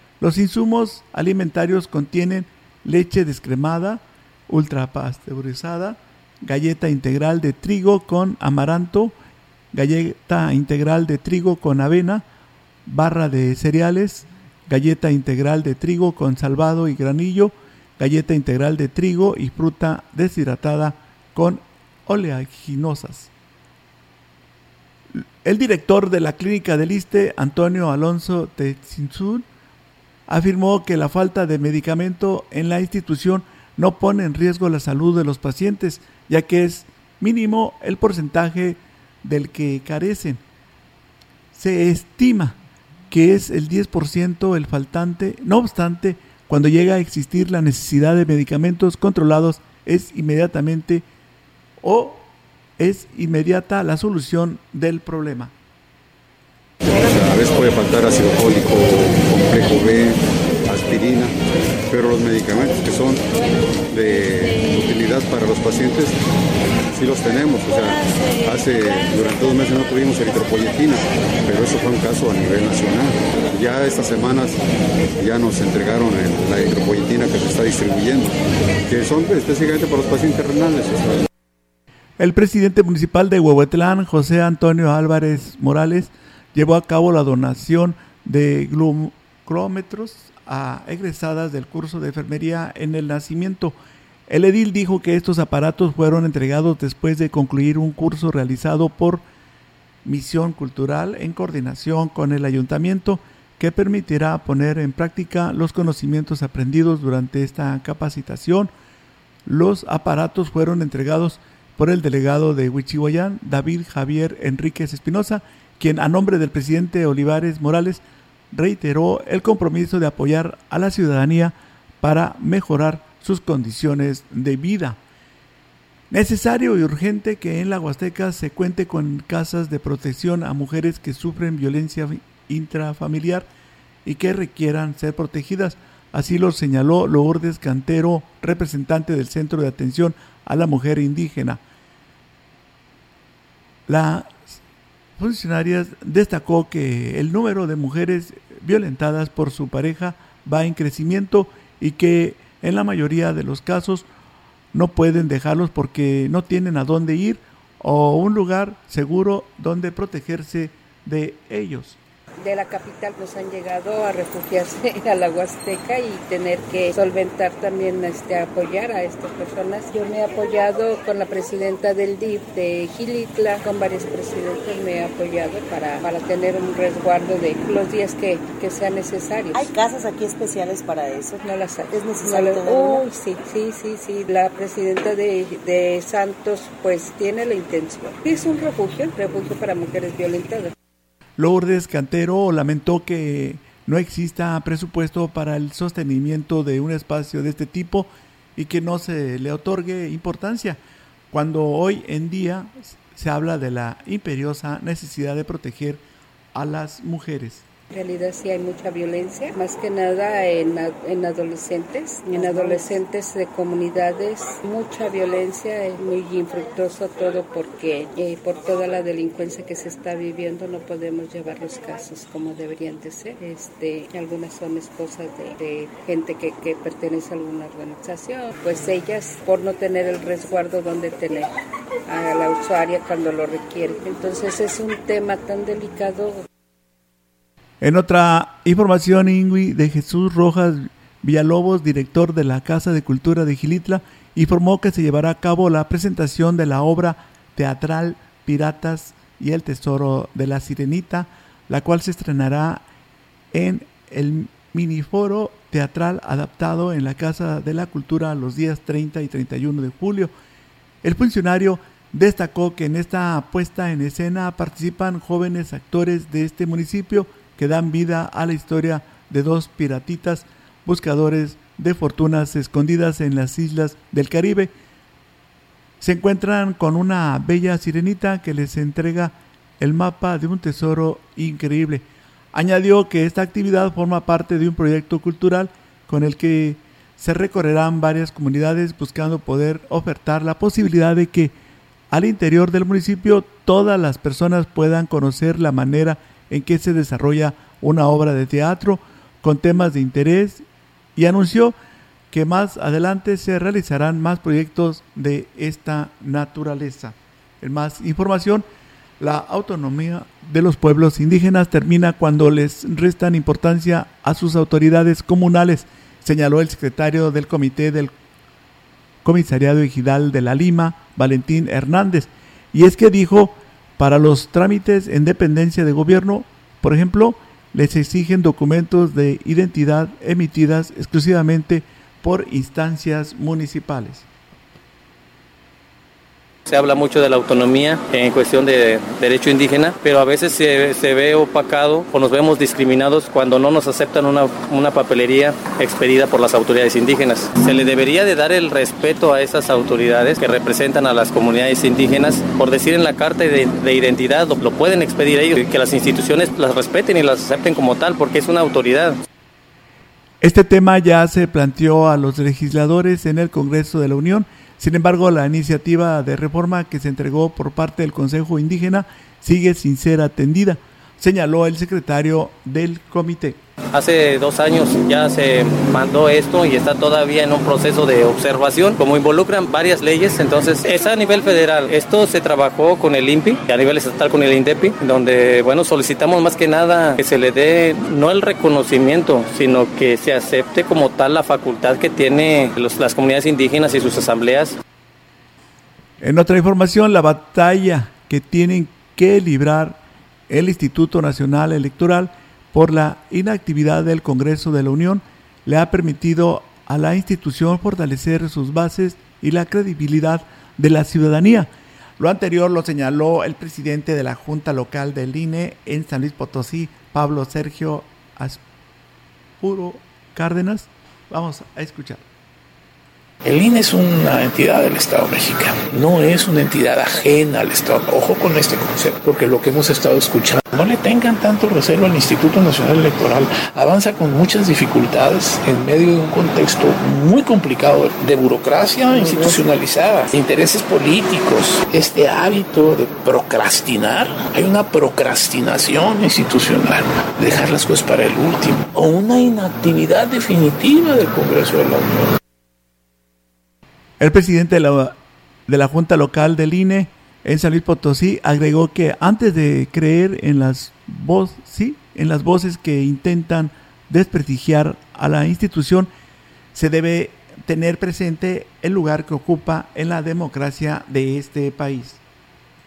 Los insumos alimentarios contienen leche descremada, ultrapasteurizada, galleta integral de trigo con amaranto, galleta integral de trigo con avena, barra de cereales, galleta integral de trigo con salvado y granillo, galleta integral de trigo y fruta deshidratada con oleaginosas. El director de la clínica del ISTE, Antonio Alonso Tetzinzun, afirmó que la falta de medicamento en la institución no pone en riesgo la salud de los pacientes, ya que es mínimo el porcentaje del que carecen. Se estima que es el 10% el faltante. No obstante, cuando llega a existir la necesidad de medicamentos controlados, es inmediatamente o es inmediata la solución del problema. A veces puede faltar ácido fólico, complejo B, aspirina, pero los medicamentos que son de utilidad para los pacientes sí los tenemos. O sea, hace, durante dos meses no tuvimos eritropoyetina, pero eso fue un caso a nivel nacional. Ya estas semanas ya nos entregaron la eritropoyetina que se está distribuyendo, que son específicamente para los pacientes renales. El presidente municipal de Huehuetlán, José Antonio Álvarez Morales, llevó a cabo la donación de glucómetros a egresadas del curso de enfermería en el nacimiento el edil dijo que estos aparatos fueron entregados después de concluir un curso realizado por Misión Cultural en coordinación con el ayuntamiento que permitirá poner en práctica los conocimientos aprendidos durante esta capacitación. Los aparatos fueron entregados por el delegado de Huichihuayán, David Javier Enríquez Espinosa, quien a nombre del presidente Olivares Morales reiteró el compromiso de apoyar a la ciudadanía para mejorar sus condiciones de vida. Necesario y urgente que en la Huasteca se cuente con casas de protección a mujeres que sufren violencia intrafamiliar y que requieran ser protegidas. Así lo señaló Lourdes Cantero, representante del Centro de Atención a la Mujer Indígena. La funcionaria destacó que el número de mujeres violentadas por su pareja va en crecimiento y que en la mayoría de los casos no pueden dejarlos porque no tienen a dónde ir o un lugar seguro donde protegerse de ellos de la capital pues han llegado a refugiarse a la Huasteca y tener que solventar también, este, apoyar a estas personas. Yo me he apoyado con la presidenta del DIF de Gilitla, con varios presidentes me he apoyado para, para tener un resguardo de los días que, que sean necesarios. ¿Hay casas aquí especiales para eso? No las hay. ¿Es necesario no sí, sí, sí, sí. La presidenta de, de Santos pues tiene la intención. Es un refugio, refugio para mujeres violentadas. Lourdes Cantero lamentó que no exista presupuesto para el sostenimiento de un espacio de este tipo y que no se le otorgue importancia, cuando hoy en día se habla de la imperiosa necesidad de proteger a las mujeres. En realidad sí hay mucha violencia, más que nada en, en adolescentes, en adolescentes de comunidades, mucha violencia, es muy infructuoso todo porque eh, por toda la delincuencia que se está viviendo no podemos llevar los casos como deberían de ser. Este, algunas son esposas de, de gente que, que pertenece a alguna organización, pues ellas por no tener el resguardo donde tener a la usuaria cuando lo requiere. Entonces es un tema tan delicado en otra información, Ingui de Jesús Rojas Villalobos, director de la Casa de Cultura de Gilitla, informó que se llevará a cabo la presentación de la obra teatral Piratas y el Tesoro de la Sirenita, la cual se estrenará en el miniforo teatral adaptado en la Casa de la Cultura los días 30 y 31 de julio. El funcionario destacó que en esta puesta en escena participan jóvenes actores de este municipio que dan vida a la historia de dos piratitas buscadores de fortunas escondidas en las islas del Caribe. Se encuentran con una bella sirenita que les entrega el mapa de un tesoro increíble. Añadió que esta actividad forma parte de un proyecto cultural con el que se recorrerán varias comunidades buscando poder ofertar la posibilidad de que al interior del municipio todas las personas puedan conocer la manera en que se desarrolla una obra de teatro con temas de interés y anunció que más adelante se realizarán más proyectos de esta naturaleza. En más información, la autonomía de los pueblos indígenas termina cuando les restan importancia a sus autoridades comunales, señaló el secretario del Comité del Comisariado Ejidal de la Lima, Valentín Hernández. Y es que dijo para los trámites en dependencia de gobierno, por ejemplo, les exigen documentos de identidad emitidas exclusivamente por instancias municipales. Se habla mucho de la autonomía en cuestión de derecho indígena, pero a veces se, se ve opacado o nos vemos discriminados cuando no nos aceptan una, una, papelería expedida por las autoridades indígenas. Se le debería de dar el respeto a esas autoridades que representan a las comunidades indígenas. Por decir en la carta de, de identidad lo, lo pueden expedir ellos que las instituciones las respeten y las acepten como tal porque es una autoridad. Este tema ya se planteó a los legisladores en el Congreso de la Unión sin embargo, la iniciativa de reforma que se entregó por parte del Consejo Indígena sigue sin ser atendida, señaló el secretario del comité. Hace dos años ya se mandó esto y está todavía en un proceso de observación, como involucran varias leyes, entonces es a nivel federal. Esto se trabajó con el INPI a nivel estatal con el INDEPI, donde, bueno, solicitamos más que nada que se le dé no el reconocimiento, sino que se acepte como tal la facultad que tienen las comunidades indígenas y sus asambleas. En otra información, la batalla que tienen que librar el Instituto Nacional Electoral por la inactividad del Congreso de la Unión le ha permitido a la institución fortalecer sus bases y la credibilidad de la ciudadanía. Lo anterior lo señaló el presidente de la Junta Local del INE en San Luis Potosí, Pablo Sergio Aspuro Cárdenas. Vamos a escuchar. El INE es una entidad del Estado mexicano, no es una entidad ajena al Estado. Ojo con este concepto, porque lo que hemos estado escuchando, no le tengan tanto recelo al Instituto Nacional Electoral. Avanza con muchas dificultades en medio de un contexto muy complicado de burocracia institucionalizada, intereses políticos, este hábito de procrastinar. Hay una procrastinación institucional, dejar las cosas para el último, o una inactividad definitiva del Congreso de la Unión. El presidente de la, de la Junta Local del INE en San Luis Potosí agregó que antes de creer en las, voz, ¿sí? en las voces que intentan desprestigiar a la institución, se debe tener presente el lugar que ocupa en la democracia de este país.